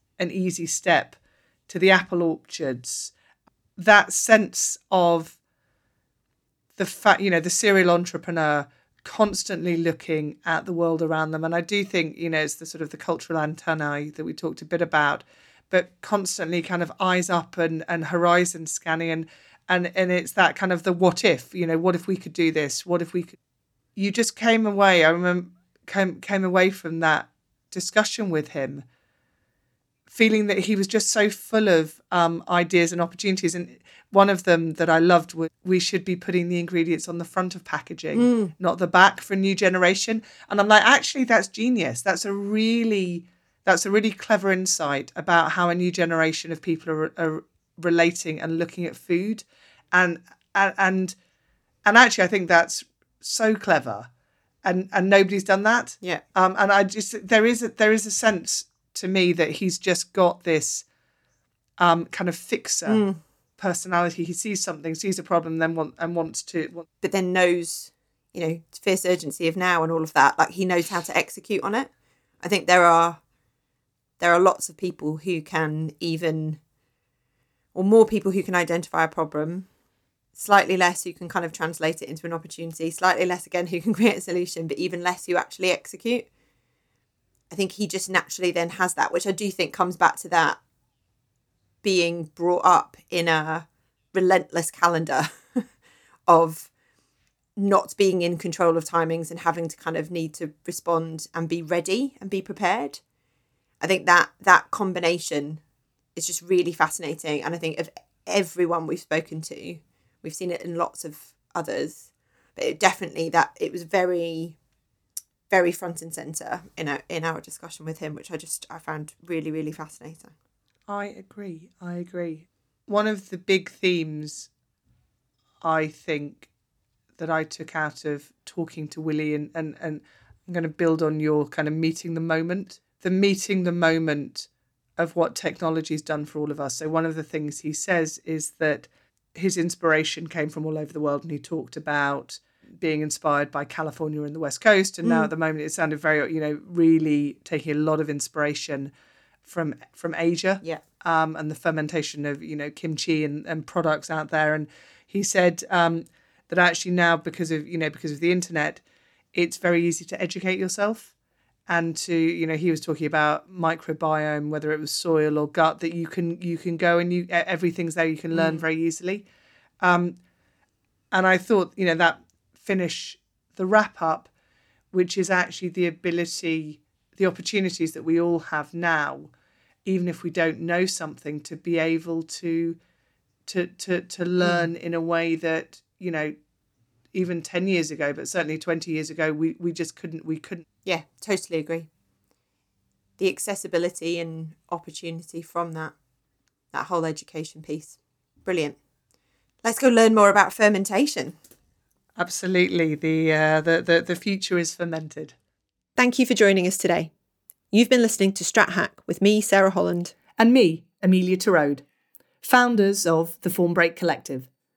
an easy step to the apple orchards. That sense of the fact you know the serial entrepreneur constantly looking at the world around them. And i do think you know it's the sort of the cultural antennae that we talked a bit about but constantly kind of eyes up and and horizon scanning. And and and it's that kind of the what if you know what if we could do this? What if we could? You just came away i remember came came away from that discussion with him feeling that he was just so full of um, ideas and opportunities. And one of them that i loved was we should be putting the ingredients on the front of packaging Mm. not the back for a new generation. And i'm like actually that's genius. That's a really that's a really clever insight about how a new generation of people are, are relating and looking at food. And and and and actually i think that's so clever. And and nobody's done that. Yeah. um and i just there is a there is a sense to me that he's just got this um kind of fixer Mm. personality he sees something sees a problem then want and wants to want, But then knows, you know, fierce urgency of now and all of that. Like he knows how to execute on it. I think there are there are lots of people who can even or more people who can identify a problem slightly less who can kind of translate it into an opportunity slightly less again who can create a solution but even less who actually execute i think he just naturally then has that which i do think comes back to that being brought up in a relentless calendar of not being in control of timings and having to kind of need to respond and be ready and be prepared. I think that that combination is just really fascinating and i think of everyone we've spoken to we've seen it in lots of others but it definitely that it was very very front and center in our in our discussion with him which i just i found really really fascinating I agree. I agree. One of the big themes I think that I took out of talking to Willie and, and, and I'm going to build on your kind of meeting the moment, the meeting the moment of what technology's done for all of us. So one of the things he says is that his inspiration came from all over the world and he talked about being inspired by California and the West Coast and now at the moment it sounded very you know really taking a lot of inspiration from from Asia yeah. um, and the fermentation of you know kimchi and, and products out there. And he said um, that actually now because of you know because of the internet, it's very easy to educate yourself and to you know he was talking about microbiome whether it was soil or gut that you can you can go and you everything's there you can learn very easily. Um and i thought you know that finish the wrap up which is actually the ability the opportunities that we all have now even if we don't know something to be able to to to to hmm. learn in a way that you know even 10 years ago but certainly 20 years ago we we just couldn't we couldn't. Yeah totally agree. The accessibility and opportunity from that that whole education piece. Brilliant. Let's go learn more about fermentation absolutely. The uh the the, the future is fermented. Thank you for joining us today. You've been listening to strat hack with me sarah holland. And me amelia Torode, founders of the Fawnbrake Collective.